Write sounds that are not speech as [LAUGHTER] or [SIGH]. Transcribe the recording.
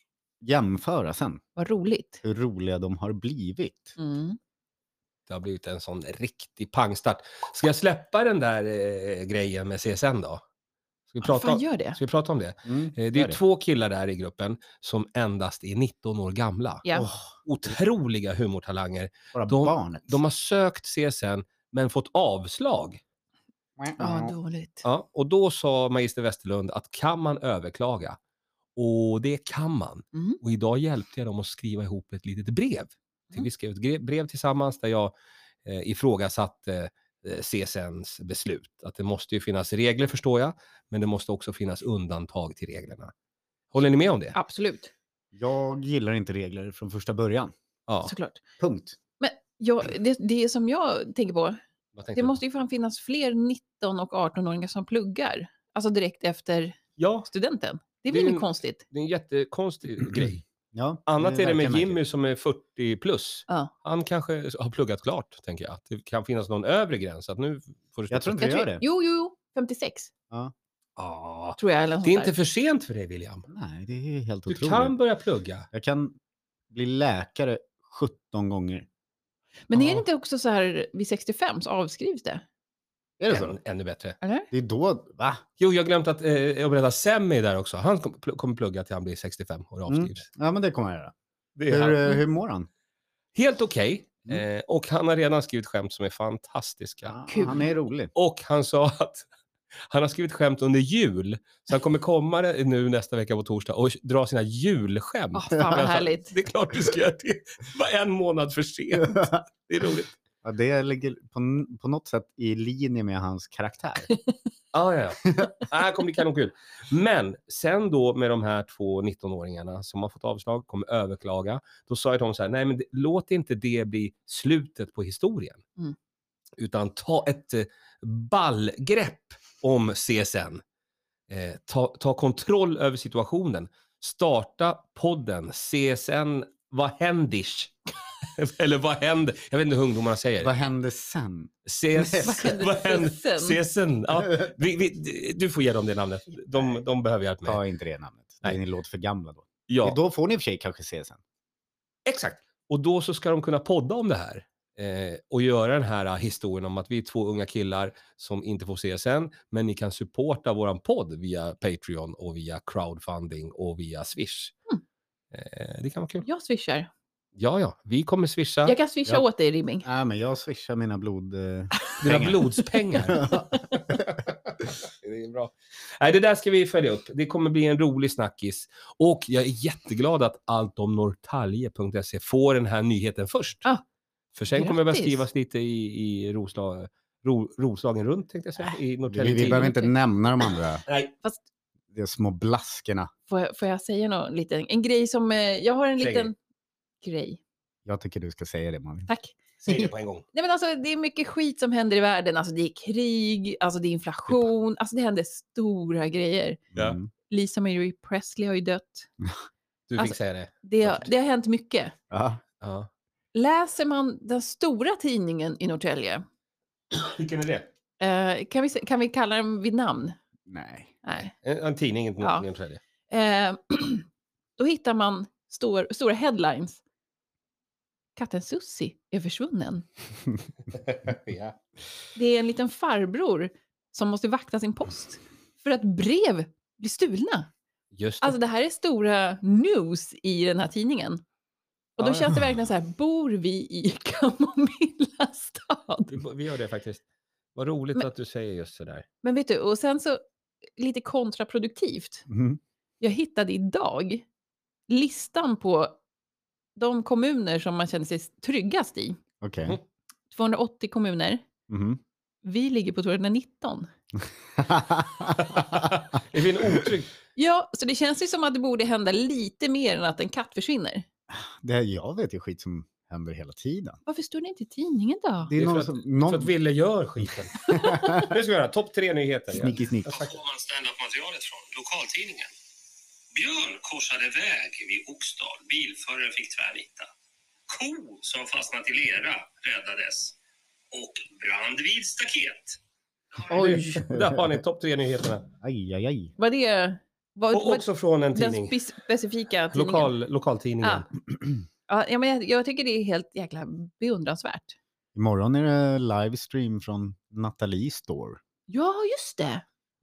jämföra sen Vad roligt. hur roliga de har blivit. Mm. Det har blivit en sån riktig pangstart. Ska jag släppa den där eh, grejen med CSN då? Ska vi Ja, prata, fan, om, gör det. ska vi prata om det? Mm, Eh, Det är gör ju två killar där i gruppen som endast är 19 år gamla. Ja. Åh, otroliga humortalanger. Bara de- barnet. De har sökt CSN men fått avslag. Ja, dåligt. Ja, och då sa magister Westerlund att kan man överklaga? Och det kan man. Mm. Och idag hjälpte jag dem att skriva ihop ett litet brev. Mm. Vi skrev ett gre- brev tillsammans där jag eh, ifrågasatte eh, CSNs beslut. Att det måste ju finnas regler förstår jag, men det måste också finnas undantag till reglerna. Håller ni med om det? Absolut, Jag gillar inte regler från första början. Ja. såklart. Punkt. Men jag, det, det som jag tänker på, Vad tänkte det du? måste ju fan finnas fler 19 och 18-åringar som pluggar. Alltså direkt efter Ja, studenten. Det är Det är väl ju- inget konstigt? det är en jättekonstig grej. Ja, Annat är det med verkar Jimmy märkligt. som är 40 plus. Ja. Han kanske har pluggat klart, tänker jag. Att det kan finnas någon övre gräns. Att nu får du Jag tror sluta. inte det gör tror- det. Jo, jo, jo. 56. Ja. Ja. tror jag. Eller något Det är sånt inte där. för sent för dig, William. Nej, det är helt Du otroligt. kan börja plugga. Jag kan bli läkare 17 gånger. Men är Ja. det inte också så här vid 65 så avskrivs det? Är det Än, så? ännu bättre. Det är då, va? Jo, jag glömde att eh, jag berättade Semmy där också. Han kom- pl- kommer plugga till han blir 65 och det Mm. avskrivs. Ja, men det kommer jag göra. Det är Hur, han. eh, Mm. hur mår han? Helt okej. Eh, och han har redan skrivit skämt som är fantastiska. Ah, Kul. Han är rolig. Och han sa att [LAUGHS] han har skrivit skämt under jul. Så han kommer komma det nu nästa vecka på torsdag och dra sina julskämt. Ah, fan vad härligt. Det är klart du ska göra det. Var en månad för sent. Det är roligt. [LAUGHS] Ja, det ligger på, n- på något sätt i linje med hans [LAUGHS] karaktär. Ah, ja, ja. Det här kommer bli kanonkul. Men sen då med de här två 19-åringarna som har fått avslag, kommer överklaga. Då sa ju de så här, nej men det, låt inte det bli slutet på historien. Mm. Utan ta ett eh, ballgrepp om CSN. Eh, ta, ta kontroll över situationen. Starta podden CSN Vad händish? [LAUGHS] Eller vad händer? Jag vet inte hur ungdomarna säger. Vad händer sen? CS, Nej, vad vad händer händer CSN? Ja, vi, vi, du får ge dem det namnet. De, de behöver hjälp med. [LAUGHS] Ta inte det namnet. Nej. Nej. Ni låter för gamla då. Ja, Då får ni i och för sig kanske se sen. exakt. Och då så ska de kunna podda om det här. Eh, och göra den här eh, historien om att vi är två unga killar som inte får CSN, men ni kan supporta våran podd via Patreon och via crowdfunding och via Swish. Mm. Eh, det kan vara kul. Jag swishar. Ja, ja, vi kommer swisha Jag kan swisha Ja. åt dig Rimming. Nej, men jag swishar mina blod... eh, dina pengar. [LAUGHS] blodspengar. Det är bra. Nej, det där ska vi följa upp. Det kommer bli en rolig snackis. Och jag är jätteglad att allt om Norrtälje.se får den här nyheten först. Ah, För sen kommer det börja grattis. skrivas lite i, i Rosla, Ro, Roslagen runt, tänkte jag Äh. säga. I Norrtälje vi, vi Tidning. behöver inte nämna de andra. Nej, De små blaskorna. Får jag, får jag säga någon liten, en grej som, eh, jag har en Säg liten grej. Jag tycker du ska säga det, Malin. Tack. säg det på en gång. Nej, men alltså, det är mycket skit som händer i världen. Alltså, det är krig, alltså, det är inflation, alltså, det händer stora grejer. Ja. Mm. Lisa Mary Presley har ju dött. Du fick Alltså- säga det. Det, har- det har hänt mycket. Ja. Ja. Läser man den stora tidningen i Norrtälje, Vilken är det? eh, kan, vi, se- kan vi kalla den vid namn? Nej. Nej. En, en tidning, inte Ja. ja. Norrtälje. Eh, [CLEARS THROAT] då hittar man stor, stora headlines. Katten Sussi är försvunnen. [LAUGHS] ja. Det är en liten farbror som måste vakta sin post för att brev blir stulna. Just det. Alltså det här är stora news i den här tidningen. Och då Ja, ja. känns det verkligen så här, bor vi i [LAUGHS] Kamomilla stad? vi, vi gör det faktiskt. Vad roligt Men- att du säger just sådär. Men vet du, och sen så lite kontraproduktivt. Mm. Jag hittade idag listan på de kommuner som man känner sig tryggast i. Okej. Mm. 280 kommuner. Mhm. Vi ligger på 219. Det blir en otrygg... Ja, så det känns ju som att det borde hända lite mer än att en katt försvinner. [LAUGHS] det här, jag vet ju skit som händer hela tiden. Varför står det inte i tidningen då? Det är, Det är för någon att- som... För Någon... att Ville gör [LAUGHS] skiten. Nu ska vi göra topp tre nyheter. Ja. Snicky, snick. Var får man standup-materialet från? Lokaltidningen. Björn korsade väg vid Oxdal. Bilföraren fick tvärnita. Ko som fastnat i lera räddades. Och brand vid staket. Oj. Där har ni topp tre nyheterna. Aj, aj, aj. Vad det... Vad, Och vad- också från en den tidning. spe- specifika tidningen. Lokal, lokaltidningen. Ja. Ja, ja, men jag, jag tycker det är helt jäkla beundransvärt. Imorgon är det livestream från Nathalie Store. Ja, just det.